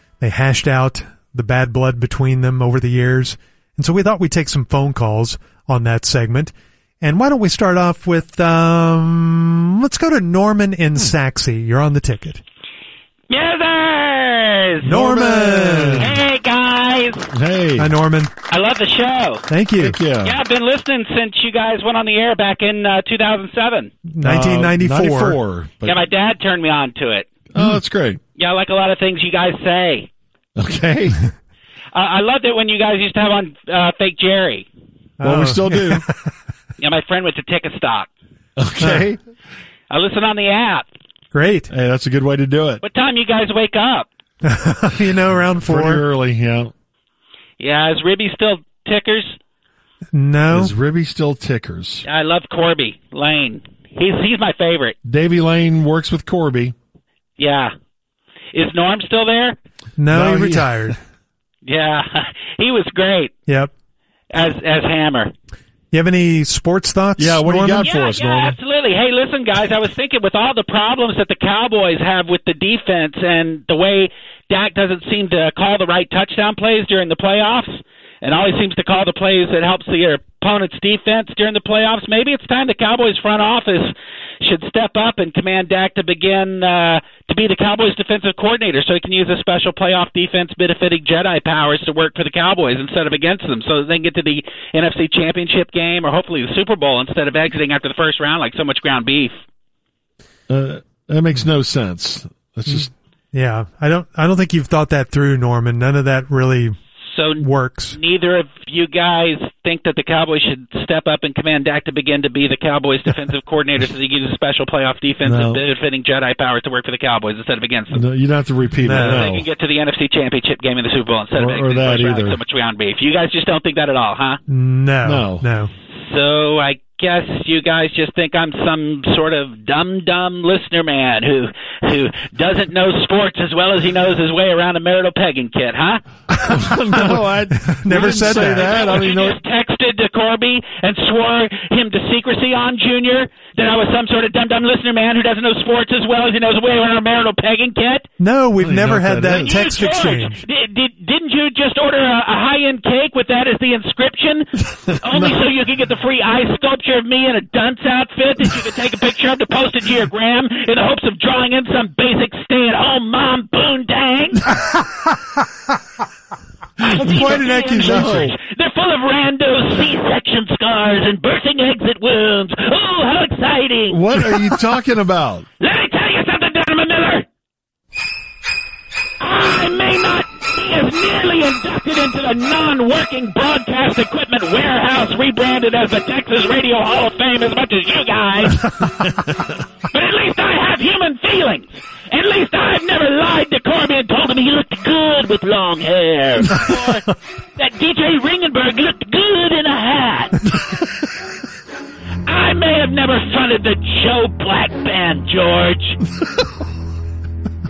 They hashed out the bad blood between them over the years. And so we thought we'd take some phone calls on that segment. And why don't we start off with, um, let's go to Norman in Hmm. Saxe. You're on the ticket. Yes, sirs! Norman! Hey, guys! Hey, Hi, Norman. I love the show. Thank you. thank you. Yeah, I've been listening since you guys went on the air back in uh, 2007. Uh, 1994. 94, but- Yeah, my dad turned me on to it. oh, that's great. Yeah, I like a lot of things you guys say. Okay. Uh, I loved it when you guys used to have on uh, Fake Jerry. well, Oh. we still do. Yeah, my friend went to Ticket Stock. Okay. I listen on the app. Great. hey, that's a good way to do it. What time you guys wake up? you know, around four. Pretty early, yeah. Yeah, is Ribby still tickers? No. Is Ribby still tickers? I love Corby Lane. He's he's my favorite. Davy Lane works with Corby. Yeah. Is Norm still there? No, No, he he- retired. Yeah. he was great yep. as as Hammer. You have any sports thoughts? Yeah, what do you Norman? got? for us, yeah, Norman. absolutely. Hey, listen, guys, I was thinking with all the problems that the Cowboys have with the defense and the way Dak doesn't seem to call the right touchdown plays during the playoffs and always seems to call the plays that helps their opponent's defense during the playoffs, maybe it's time the Cowboys front office should step up and command Dak to begin uh, to be the Cowboys defensive coordinator so he can use his special playoff defense benefiting Jedi powers to work for the Cowboys instead of against them so that they can get to the NFC championship game or hopefully the Super Bowl instead of exiting after the first round like so much ground beef. Uh, that makes no sense. That's just Yeah, I don't. I don't think you've thought that through, Norman. None of that really So works. neither of you guys think that the Cowboys should step up and command Dak to begin to be the Cowboys defensive coordinator so they can use a special playoff defense No. benefiting Jedi powers to work for the Cowboys instead of against them. no, you don't have to repeat No. Hmm. they it. can No. get to the NFC Championship game in the Super Bowl instead Or- of or making that either. so much round beef. You guys just don't think that at all, huh? No, No. no. So I guess you guys just think I'm some sort of dumb dumb listener man who who doesn't know sports as well as he knows his way around a marital pegging kit, huh? no, I Never we didn't said say that. that. I don't you even know. just texted to Corby and swore him to secrecy on Junior that I was some sort of dumb dumb listener man who doesn't know sports as well as he knows his way around a marital pegging kit. No, we've Really never not had that that is. text George, exchange. Did, did, didn't you just order a, a high-end cake with that as the inscription, only so you could get the free eye sculpture of me in a dunce outfit that you could take a picture of to post it to your gram in the hopes of drawing in some basic stay-at-home mom boondang? Quite an accusation. They're full of rando C-section scars and bursting exit wounds. Oh, how exciting! What are you talking about? Let me tell you something, Dynamo Miller. I may not be as nearly inducted into the non-working broadcast equipment warehouse rebranded as the Texas Radio Hall of Fame as much as you guys, but at least I have human feelings. At least I've never lied to Corby and told him he looked good with long hair, or that DJ Ringenberg looked good in a hat. I may have never fronted the Joe Black Band, George.